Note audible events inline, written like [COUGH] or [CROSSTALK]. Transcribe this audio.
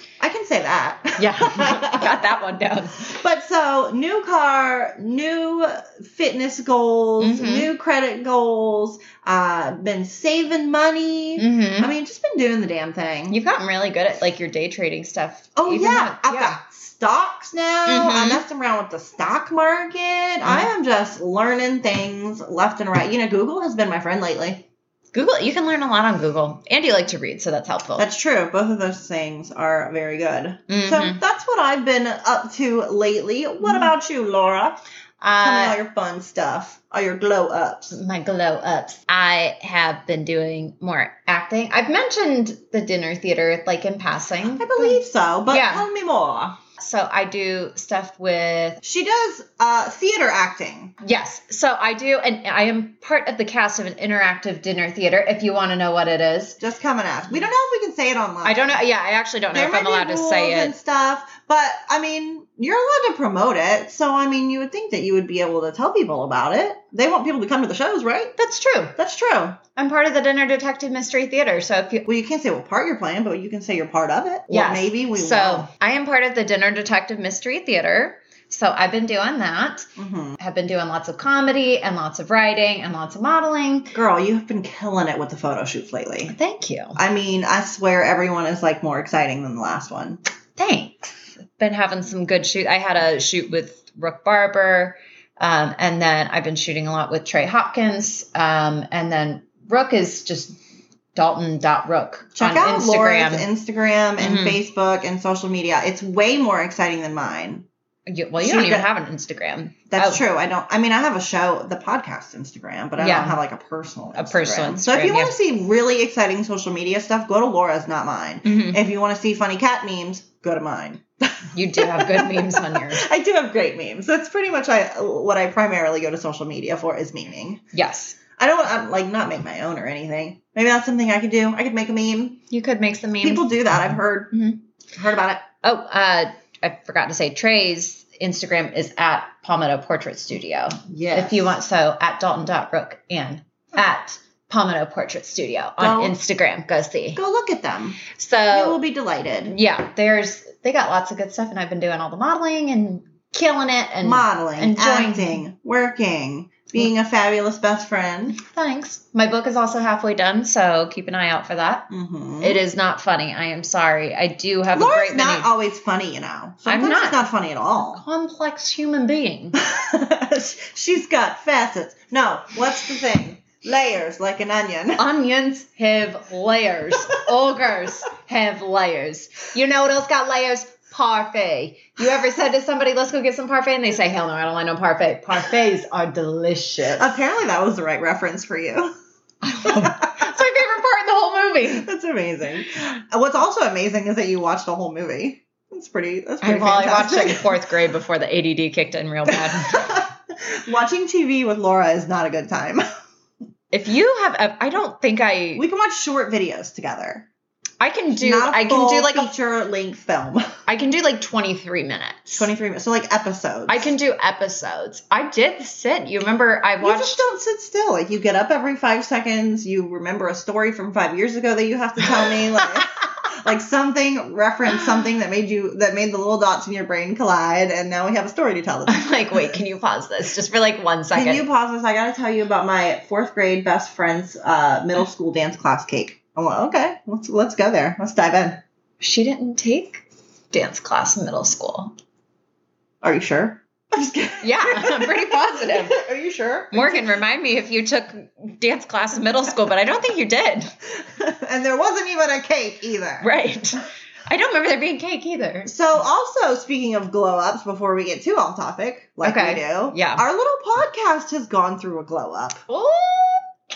I can say that. [LAUGHS] yeah, [LAUGHS] got that one down. But so new car, new fitness goals, Mhm. new credit goals. Uh, been saving money. hmm I mean, just been doing the damn thing. You've gotten really good at like your day trading stuff. oh Even yeah, though- I've got stocks now. I Mhm. messed around with the stock market. Mm-hmm. I am just learning things left and right. You know, Google has been my friend lately. Google, you can learn a lot on Google. And you like to read, so that's helpful. That's true. Both of those things are very good. Mhm. So that's what I've been up to lately. What Mhm. about you, Laura? Tell me all Uh, your fun stuff, all your glow ups. my glow ups. I have been doing more acting. I've mentioned the dinner theater, like in passing. I believe so, but Yeah. tell me more. So I do stuff with She does uh, theater acting. Yes. So I do, and I am part of the cast of an interactive dinner theater if you want to know what it is. Just come and ask. We don't know if we can say it online. I don't know. Yeah, I actually don't know There if might I'm be allowed to rules say and it. stuff, but I mean, you're allowed to promote it, so I mean, you would think that you would be able to tell people about it. They want people to come to the shows, right? That's true. That's true. I'm part of the Dinner Detective Mystery Theater. So if you. Well, you can't say what part you're playing, but you can say you're part of it. Yes. Yeah, maybe we so I am part of the Dinner Detective Mystery Theater. So I've been doing that. will. Mhm. Have been doing lots of comedy and lots of writing and lots of modeling. Girl, you have been killing it with the photo shoots lately. Thank you. I mean, I swear everyone is like more exciting than the last one. Thanks. Been having some good shoot. I had a shoot with Brooke Barber, um, and then I've been shooting a lot with Trey Hopkins, um, and then Rook is just Dalton.Rook Check on out Instagram. Laura's Instagram and Mhm. Facebook and social media. It's way more exciting than mine. You- well, you She don't even does- have an Instagram. That's Oh, true. I don't. I mean, I have a show, the podcast Instagram, but I Yeah. don't have like a personal. A personal So if Instagram, you want yeah. to see really exciting social media stuff, go to Laura's, not mine. mhm. If you want to see funny cat memes, go to mine. You do have good memes on yours. I do have great memes. That's pretty much I, what I primarily go to social media for is memeing. Yes. I don't I'm, like not make my own or anything. Maybe that's something I could do. I could make a meme. You could make some memes. People do that. I've heard Mhm. heard about it. oh, uh, I forgot to say Trey's Instagram is at Palmetto Portrait Studio. Yeah. if you want. So at Dalton.Rook and at Pomino Portrait Studio on Don't- Instagram. Go see. go look at them. you will So be delighted. yeah, there's they got lots of good stuff, and I've been doing all the modeling and killing it. And Modeling, enjoying- acting, working, being a fabulous best friend. thanks. My book is also halfway done, so keep an eye out for that. Mm-hmm. It is not funny. I am sorry. I do have a Laura's great not many always funny, you know. I'm Sometimes not. it's not funny at all. [LAUGHS] complex human being. She's got facets. No, what's the thing? Layers like an onion. [LAUGHS] Onions have layers. Ogres have layers. You know what else got layers? Parfait. You ever said to somebody, let's go get some parfait? And they say, hell no, I don't like no parfait. Parfaits are delicious. Apparently, that was the right reference for you. It's my favorite part in the whole [LAUGHS] movie. That's amazing. Uh, [LAUGHS] What's also amazing is that you watched the whole movie. That's pretty. That's I, pretty well, I watched it in fantastic. fourth grade before the ADD kicked in real bad. [LAUGHS] Watching TV with Laura is not a good time. [LAUGHS] If you have, ev- I don't think I, We can watch short videos together. I can do, Not a I can do full like a, feature length film, [LAUGHS] I can do like 23 minutes. twenty three minutes. So like episodes. I can do episodes. I did sit. You remember I You watched just don't sit still. Like you get up every five seconds. You remember a story from five years ago that you have to tell me. Like. [LAUGHS] Like something reference something that made you that made the little dots in your brain collide, and now we have a story to tell them. [LAUGHS] I'm like, wait, can you pause this just for like one second? Can you pause this? I gotta tell you about my fourth grade best friend's uh, middle school dance class cake. I went, okay, let's let's go there. Let's dive in. she didn't take dance class in middle school. Are you sure? [LAUGHS] I'm just kidding. [LAUGHS] Yeah, I'm pretty positive. [LAUGHS] Are you sure? Morgan, remind me if you took dance class in middle school, but I don't think you did. and there wasn't even a cake either. Right. I don't remember there being cake either. So also speaking of glow ups, before we get too off topic, like Okay. we do, Yeah. our little podcast has gone through a glow up. Oh,